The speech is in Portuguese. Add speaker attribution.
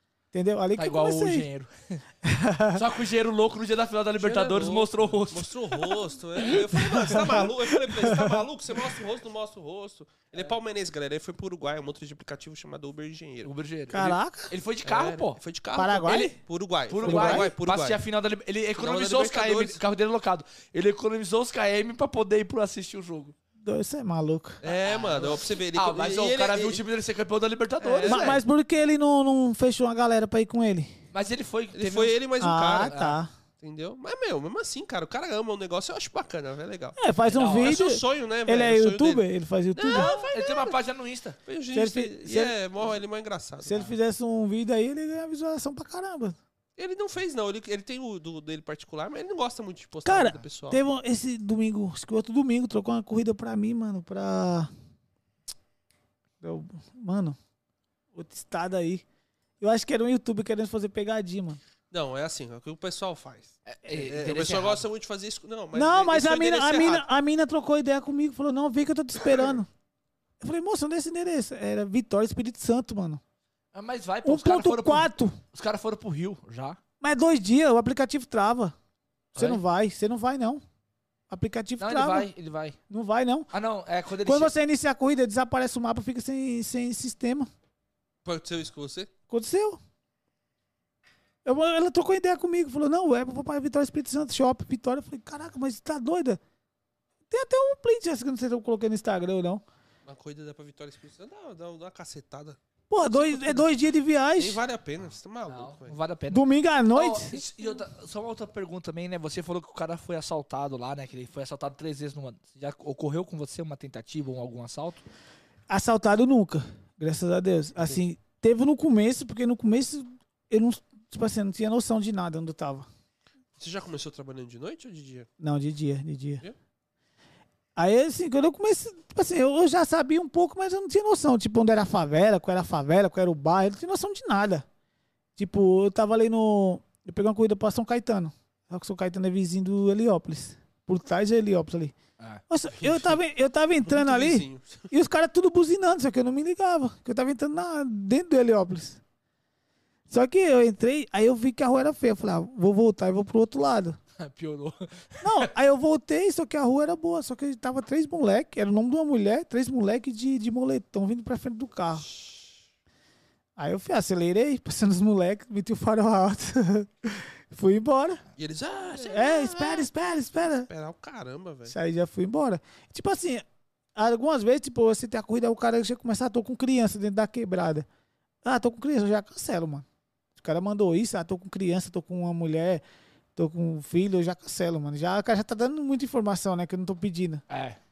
Speaker 1: Entendeu? Ali
Speaker 2: Tá
Speaker 1: que eu
Speaker 2: igual o
Speaker 1: comecei.
Speaker 2: engenheiro. Só que o engenheiro louco no dia da final da Libertadores
Speaker 3: Engenheiro
Speaker 2: mostrou o rosto.
Speaker 3: Mostrou o rosto. é. Eu falei, mano, você tá maluco? Eu falei pra ele, você tá maluco? Você mostra o rosto, não mostra o rosto. Ele é palmeirense, galera. Ele foi pro Uruguai, um outro de aplicativo chamado Uber Engenheiro.
Speaker 2: O engenheiro.
Speaker 1: Caraca.
Speaker 2: Ele, ele foi de carro,
Speaker 3: Era,
Speaker 2: pô.
Speaker 3: Foi de carro.
Speaker 1: Paraguai?
Speaker 3: Ele, pro Uruguai.
Speaker 2: Pro
Speaker 3: Foi
Speaker 2: Uruguai,
Speaker 3: pro Uruguai.
Speaker 2: Passei a final da Li- Ele economizou os KM,
Speaker 3: Libertadores.
Speaker 2: o carro dele locado. Ele economizou os KM pra poder ir pro assistir o jogo.
Speaker 1: Você é maluco.
Speaker 3: É, mano, ó, pra você ver. Ele,
Speaker 2: ah, mas
Speaker 3: e
Speaker 2: ó, o
Speaker 3: ele-
Speaker 2: cara
Speaker 3: ele-
Speaker 2: viu o time dele ser campeão da Libertadores,
Speaker 3: É,
Speaker 1: Ma-
Speaker 2: velho. mas,
Speaker 1: mas por que ele não, não fechou uma galera pra ir com ele?
Speaker 2: ele foi.
Speaker 3: Ele
Speaker 2: teve
Speaker 3: foi
Speaker 2: uns-
Speaker 3: ele mais um
Speaker 1: ah,
Speaker 3: cara.
Speaker 1: tá.
Speaker 3: Entendeu? Mas, meu, mesmo assim, cara, o cara ama o negócio, eu acho bacana, velho, é legal.
Speaker 1: É, faz
Speaker 2: Da
Speaker 1: um
Speaker 2: hora.
Speaker 3: É
Speaker 1: vídeo.
Speaker 3: seu sonho, né, velho?
Speaker 1: ele é
Speaker 3: o sonho
Speaker 1: youtuber?
Speaker 3: dele.
Speaker 1: Ele faz YouTube?
Speaker 3: Não, vai
Speaker 2: Ele tem uma página no Insta.
Speaker 3: ver o
Speaker 1: Se ele
Speaker 3: juiz.
Speaker 1: fi-
Speaker 3: E
Speaker 1: se ele-
Speaker 3: É, mó, ele é mó engraçado.
Speaker 1: Se ele fizesse um vídeo aí, ele ganha visualização pra caramba.
Speaker 3: Ele não fez, não. Ele, ele tem o do, dele particular, mas ele não gosta muito de postar
Speaker 1: Cara,
Speaker 3: a vida pessoal.
Speaker 1: Teve um- esse domingo, acho que outro domingo, trocou uma corrida pra mim, mano, pra. Eu- Mano, outro estado aí. Eu acho que era um YouTube querendo fazer pegadinha, mano.
Speaker 3: Não, é assim, é o que o pessoal faz.
Speaker 2: É,
Speaker 3: É,
Speaker 2: interesse
Speaker 3: o pessoal
Speaker 2: errado.
Speaker 3: gosta muito de fazer isso. Não, mas,
Speaker 1: não,
Speaker 3: esse
Speaker 1: mas
Speaker 3: é o
Speaker 1: a mina, a,
Speaker 3: endereço
Speaker 1: mina,
Speaker 3: errado.
Speaker 1: a mina trocou ideia comigo, falou, não, vem que eu tô te esperando. Eu falei, moça, onde é esse endereço? Era Vitória Espírito Santo, mano.
Speaker 2: Ah, mas vai, pô. Os caras foram, pro-
Speaker 1: 1.4,
Speaker 2: os cara foram pro Rio já.
Speaker 1: mas dois dias, o aplicativo trava. Você
Speaker 2: Vai?
Speaker 1: não vai, você não vai, não. O aplicativo
Speaker 2: Não, ele
Speaker 1: trava.
Speaker 2: vai, ele vai.
Speaker 1: Não vai, não.
Speaker 2: Ah, não, é quando ele
Speaker 1: Quando
Speaker 2: chega-
Speaker 1: você inicia a corrida, desaparece o mapa, fica sem, sem sistema.
Speaker 3: Aconteceu isso com você?
Speaker 1: Aconteceu. Eu- ela trocou ideia comigo, falou, não, é, vou para Vitória Espírito Santo, shopping, Vitória. Eu falei, caraca, mas tá doida? Tem até um print essa que eu não sei se eu coloquei no Instagram ou não.
Speaker 3: Uma corrida dá pra Vitória Espírito Santo, dá, dá, dá uma cacetada.
Speaker 1: Porra, dois, é dois dias de
Speaker 3: Nem
Speaker 1: viagem,
Speaker 3: vale a pena, você tá
Speaker 2: Não,
Speaker 3: maluco,
Speaker 2: não
Speaker 3: velho.
Speaker 2: vale a pena.
Speaker 1: domingo à
Speaker 2: Ó,
Speaker 1: noite.
Speaker 2: isso- e outra- só uma outra pergunta também, né? Você falou que o cara foi assaltado lá, né? Que ele foi assaltado três vezes numa. Já ocorreu com você uma tentativa ou algum assalto?
Speaker 1: Assaltado nunca, graças a Deus. Assim, teve no começo, porque no começo eu não, tipo assim, eu não tinha noção de nada onde eu tava.
Speaker 3: Você já começou trabalhando de noite ou de dia?
Speaker 1: Não, de dia, de dia.
Speaker 3: Dia?
Speaker 1: Aí, assim, quando eu comecei, tipo assim, eu eu já sabia um pouco, mas eu não tinha noção, tipo, onde era a favela, qual era a favela, qual era o bairro, eu não tinha noção de nada. Tipo, eu tava ali no. Eu peguei uma corrida pra São Caetano. Só que São Caetano é vizinho do Heliópolis. Por trás de Heliópolis ali.
Speaker 2: Ah.
Speaker 3: É.
Speaker 1: Nossa, eu tava, eu tava entrando
Speaker 3: Muito
Speaker 1: ali.
Speaker 3: vizinho.
Speaker 1: E os caras tudo buzinando, só que eu não me ligava. Que eu tava entrando na, dentro do Heliópolis. Só que eu entrei, aí eu vi que a rua era feia. Eu falei, ah, vou voltar e vou pro outro lado.
Speaker 2: Piorou.
Speaker 1: Não, aí eu voltei, só que a rua era boa. Só que tava três moleques, era o nome de uma mulher, três moleques de, de moletom vindo pra frente do carro. Aí eu fui, acelerei, passando os moleques, meti o farol alto. fui embora.
Speaker 3: E eles, ah, você
Speaker 1: É, espera, espera, espera.
Speaker 3: esperar o caramba, velho.
Speaker 1: Isso aí já fui embora. Tipo assim, algumas vezes, tipo, você tem a corrida, o cara já começa, ah, tô com criança dentro da quebrada. Ah, tô com criança, eu já cancelo, mano. O cara mandou isso, ah, tô com criança, tô com uma mulher, tô com um filho, eu já cancelo, mano. Já, o cara já tá dando muita informação, né, que eu não tô pedindo.
Speaker 2: É.